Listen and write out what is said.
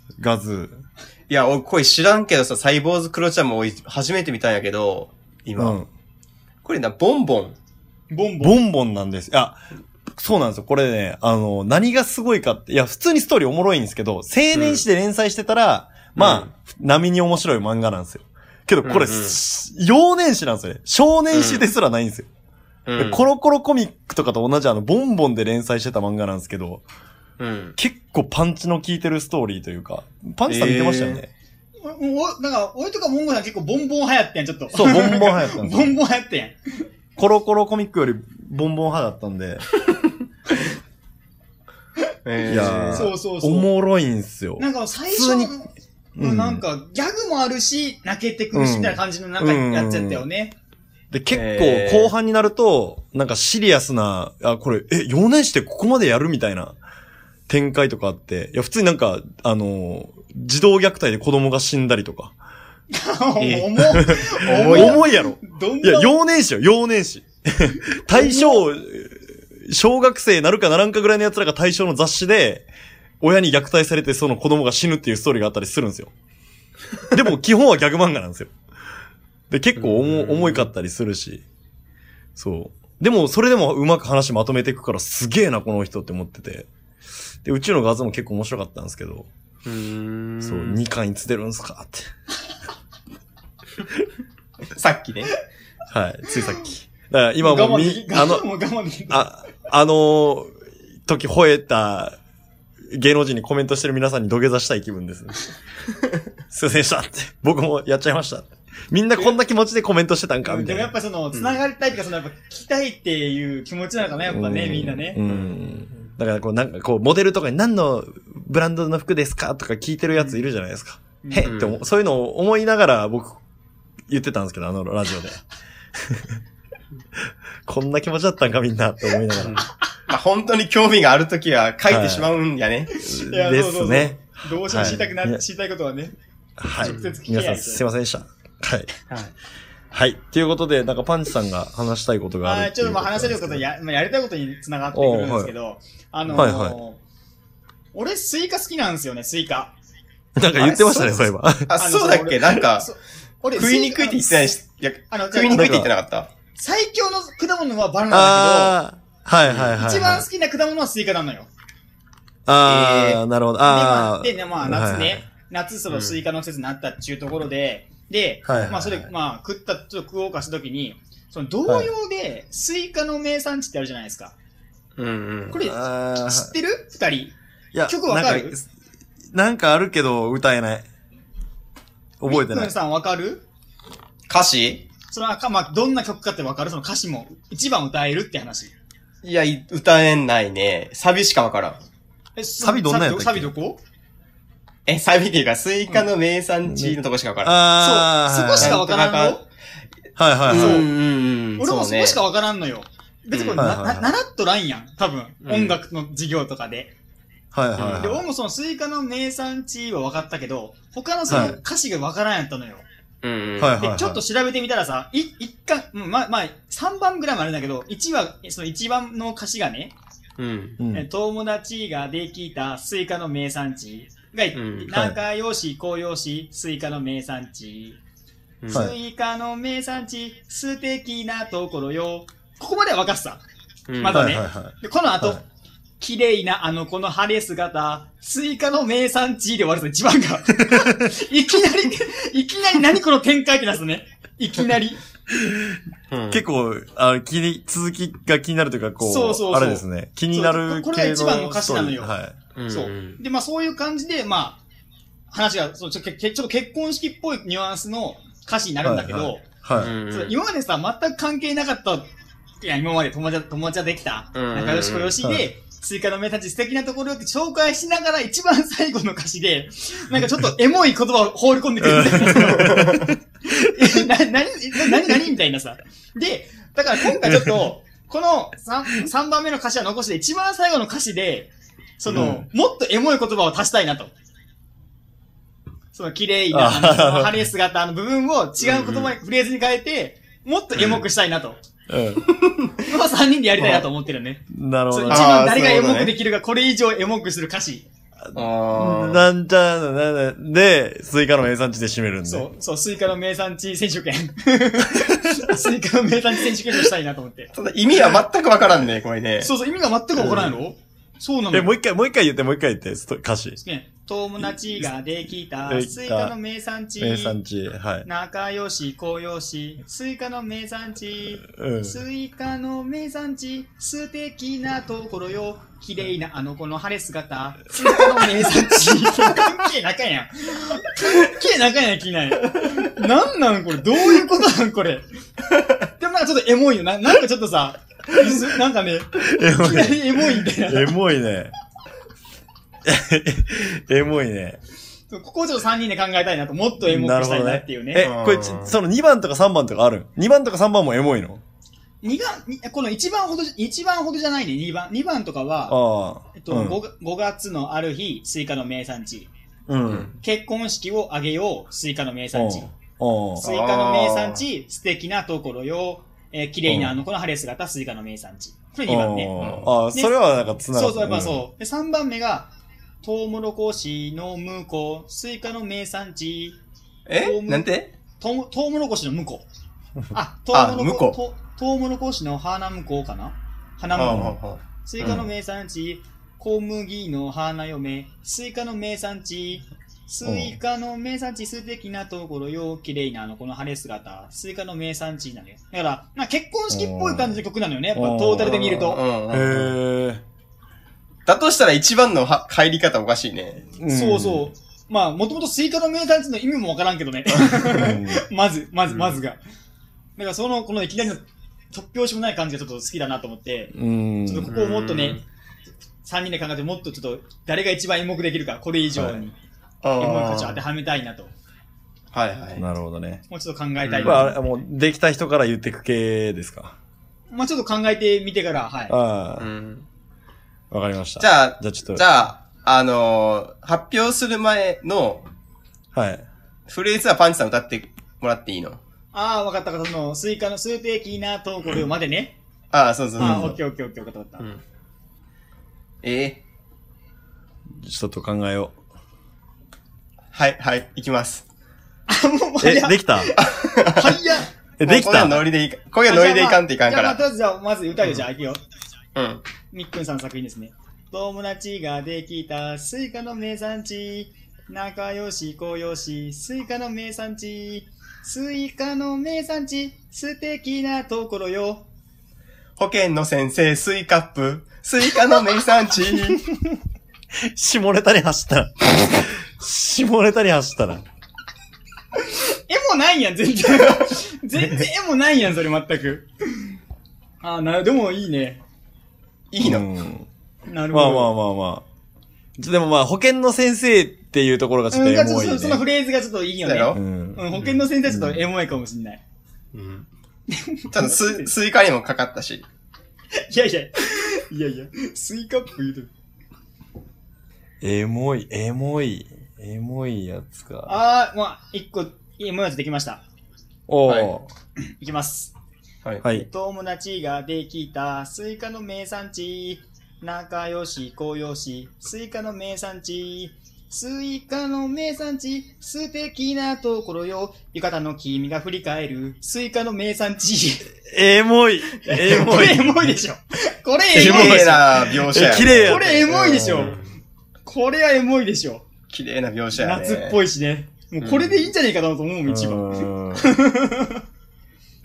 画図。いや、俺、声知らんけどさ、サイボーズクロちゃんも俺初めて見たんやけど、う今。ん。これな、ボンボン。ー、ボンボン。ボンボンなんです。いや、そうなんですよ。これね、あの、何がすごいかって、いや、普通にストーリーおもろいんですけど、青年誌で連載してたら、うんまあ、波に面白い漫画なんですよ。けど、これ、うんうんし幼年誌なんですよね。少年誌ですらないんですよ。うんコロコロコミックとかと同じあの、ボンボンで連載してた漫画なんですけど、うん。結構パンチの効いてるストーリーというか、パンチさん見てましたよね。お、おなんか、俺とかモンゴさん結構ボンボン流行ってん、ちょっと。そう、 ボンボン 派やったんですボよ。ンボン流行ってん。コロコロコミックよりボンボン派だったんで、えいやーそうそうそうおもろいんすよ。なんか最普初の、うんなんか、ギャグもあるし、泣けてくるし、みたいな感じのなんかやっちゃったよね。で、結え構ー後半になると、なんかシリアスな、あ、これ、え、4年してここまでやるみたいな展開とかあって、いや、普通になんか、あのー児童虐待で子供が死んだりとか。 え重っ重重いいな。やろどんいや、な幼年誌よ、幼年誌。大正、小学生なるかならんかぐらいの奴らが対象の雑誌で、親に虐待されてその子供が死ぬっていうストーリーがあったりするんですよ。でも基本はギャグ漫画なんですよ。で、結構重うん重いかったりするし。そう。でも、それでもうまく話まとめていくからすげえな、この人って思ってて。で、宇宙の画像も結構面白かったんですけど、うーん。そう、2巻いつ出るんすかって。さっきね。はい、ついさっき。だから今もう我慢みでき、あの、もう我慢できんあ、あの時吠えた芸能人にコメントしてる皆さんに土下座したい気分 です。すいませんでしたって。僕もやっちゃいました。みんなこんな気持ちでコメントしてたんかみたでいもやっな。ぱその、繋がりたいとか、その、やっぱ聞きたいっていう気持ちなのかな、やっぱね、みんなねう。ん。だからこうなんかこうモデルとかに何のブランドの服ですかとか聞いてるやついるじゃないですか。うんへっって思う、そういうのを思いながら僕、言ってたんですけど、あのラジオで。 こんな気持ちだったんかみんなって思いながら。まあ本当に興味があるときは書いてしまうんやね。いやでそうそうすそうね。どうしても知りたくな、はい知りたいことはね。はい直接聞。けない皆さんすいませんでした。はい。はいはい。ということで、なんかパンチさんが話したいことがああるーちょっとまあ話せることや、まあ、やりたいことにつながってくるんですけど、あのーはいはい俺スイカ好きなんですよね、スイカ。なんか言ってましたね、あれそういえば。あ、あのそうだっけなんか、そ俺食いにくいって言ってないスイし、いや、カあの、食いにくいって言ってなかった。最強の果物はバナナだああ、はいはいはいけはど、い。一番好きな果物はスイカなのよ。ああ、なるほど。ああ。で、まあ、でまあ、夏ね、はい夏そのスイカの季節になったっちゅうところで、で、はいはいはいまあ、それ、まあ、食った、ちょっと食おうかしたときに、その同様で、スイカの名産地ってあるじゃないですか。うんうんこ。れ、知あっーてる二人。いや曲わかるなんなんかあるけど、歌えない。覚えてみっなくいん。さんわかる歌詞それはか、まあ、どんな曲かってわかるその歌詞も、一番歌えるって話。いや、い歌えないね。サビしかわからん。え、サビどんなんやったっけサビどこえ、サビっていうか、スイカの名産地のとこしかわからん。ああ。そう、そこしかわからんはいのはいはいはうい。んうんうん。俺もそそうねこしかわからんのよ。別にこれ、うんな、はいはいはない習っとらんやん。多分、うん音楽の授業とかで。はいはいで、は俺い。もそのスイカの名産地は分かったけど、他のそのはい歌詞が分からんやったのよ。うんうん。はいで、ちょっと調べてみたらさ、い、一巻、うんまあ、まあ、3番ぐらいまであるんだけど、1は、その1番の歌詞がね、うん。うんえ友達ができたスイカの名産地が、ん仲良し、紅葉し、スイカの名産うん地。はいスイカの名産地、素敵なところよ。ここまでは分かってた。うんまだねはいはいはいで、この後、はい綺麗なあの子の晴れ姿、スイカの名産地で終わるぞ、一 番が。いきなり、いきなり何この展開ってなすね。いきなり。うん結構、あの、気に、続きが気になるというか、こう、そうそうそうあれですね。気になそうるここ系れがの一番の歌詞なのよストーリーはい。うんそうんう。で、まあそういう感じで、まあ、話が、そうちょけけちょっと結婚式っぽいニュアンスの歌詞になるんだけど、はいはい。そう今までさ、全く関係なかった、いや、今まで友達、友達はできた、うんうんうん仲良しこよしで、はいスイカの名たち素敵なところよって紹介しながら一番最後の歌詞 で、なんかちょっとエモい言葉を放り込んでくるんだけどえな、 な、な、な、なにみたいなさ。で、だから今回ちょっと、この 3, 3番目の歌詞は残して、一番最後の歌詞で、その、もっとエモい言葉を足したいなと。その綺麗な、あの あははその晴れ姿の部分を違う言葉に、フレーズに変えて、もっとエモくしたいなと。まあ3人でやりたいなと思ってるよね。うん。なるほそうど一な。番誰があーエそうだモねくできるか、これ以上エモくする歌詞。あーなんちゃらなんだで、スイカの名産地で締めるんで。そう、そう、スイカの名産地選手権。 スイカの名産地選手権をしたいなと思って。ただ意味は全くわからんね、これね。そうそう、意味が全くわからんやろそうなのえ、よもう一回、もう一回言って、もう一回言って、スト歌詞。ね、友達ができた、できたスイカの名産地。名産地。はい。仲良し、紅葉し、スイカの名産地。うん。スイカの名産地、素敵なところよ。綺麗なあの子の晴れ姿、スイカの名産地。 関係なかんやん。関係なかんやん、きない。なんなんこれ、どういうことなんこれ。でもなんかちょっとエモいよ。ななんかちょっとさ、なんかね、いエモきなりエモいみたいい。エモいね。 エモいね。な。ここをちょっと3人で考えたいなと、もっとエモなくるほしたいどなねっていうね。え、これ、ちその2番とか3番とかある ?2 番とか3番もエモいの二が、にこの一番ほどじ、一番ほどじゃないね、二番。二番とかは、ああ。えっと、うん五が五月のある日、スイカの名産地。うん。結婚式をあげよう、スイカの名うん産地。。うんスイカの名産地、素敵なところよ、えー綺麗なあの子の晴れ姿、スイカの名産地。こ れ二番ね。あーあー、ねそれはなんか繋がそってうそう、やっぱそう。で、三番目が、トウモロコシの向こう、スイカの名産地、えなんてトウトウモロコシの向こう。あ、トあウモロ向コトウトウモロコシの花向こうかな花向こう。あスイカの名産地、小麦の花嫁、スイカの名産地、スイカの名産地、素敵なところよ、綺麗なあの、この晴れ姿、スイカの名産地なのよ。だから、なんか結婚式っぽい感じの曲なのよね、やっぱうんトータそれルで見るうと。んうん。うんうんへえ。だとしたら一番のは入り方おかしいね。んそうそう。まあ、もともとスイカの名産地の意味もわからんけ どね。うん。まず、まず、うんまずが。だから、その、このいき なりの突拍子もない感じがちょっと好きだなと思って、うん。ちょっとここをもっとね、 3人で考えてもっとちょっと、誰が一番演目できるか、これ以上に演目価値を当てはめたいなと、はいはい。なるほどね。もうちょっと考えたいこれな。あれ、もう、できた人から言ってく系ですか。まあちょっと考えてみてから、はい。あうあ、ん。わかりました。じゃあ、じゃあちょっじと、ゃあ、あのー発表する前のはい。フレーズはパンチさん歌ってもらっていいのああ、わかったわかった。その、スイカの数的なトークルまでね。ああ、そうそうそうああ、そうオッケーオッケーオッケー、わかったうわかっんえちょっと考えよー、はい、はい、いきます。た。あ、 もう、もうう。え、早っできた早っえ、できもうこういうたのノリでいいか、こういうのノリでいかんといかんかじゃあまあら。じゃあ、まず歌うよ、じゃあ、いくよ。うん。みっくんさんの作品ですね。友達ができたスイカの名産地。仲良し、こよし、スイカの名産地。スイカの名産地、素敵なところよ。保健の先生、スイカップ、スイカの名産 地。下ネタに走 ったら。下ネタに走ったら。絵もないやん、全然。全然絵もないやん、それ全く。あーな、でもいいね。いいの、うんなるほまあど。まあまあまあ。ちょでもまあ、保険の先生っていうところがちょっとエうん、ちょっモいとね。そのフレーズがちょっといいよね。だろうんうん、保険の先生はちょっとエモいかもしんない。 うん、ちょっとススイカにもかかったし。いやいや、いやいや、スイカップ言うとる。エモい、エモい、エモいやつか。あー、まあ、一個、エモいやつできました。おはいお、いきます。はい。はい。友達ができたスイカの名産地。仲良し、高良し、スイカの名産地。スイカの名産地、素敵なところよ。浴衣の君が振り返る、スイカの名産地。エモい、エこモいれエ。モいでしょ。これエ綺モいで麗しょ。な描写や、ね。え綺麗やこれエモいでしょうんこれはエモいでしょ。綺麗な描写や、ね。夏っぽいしね。もうこれでいいんじゃねえかなと思うもん、一番。うん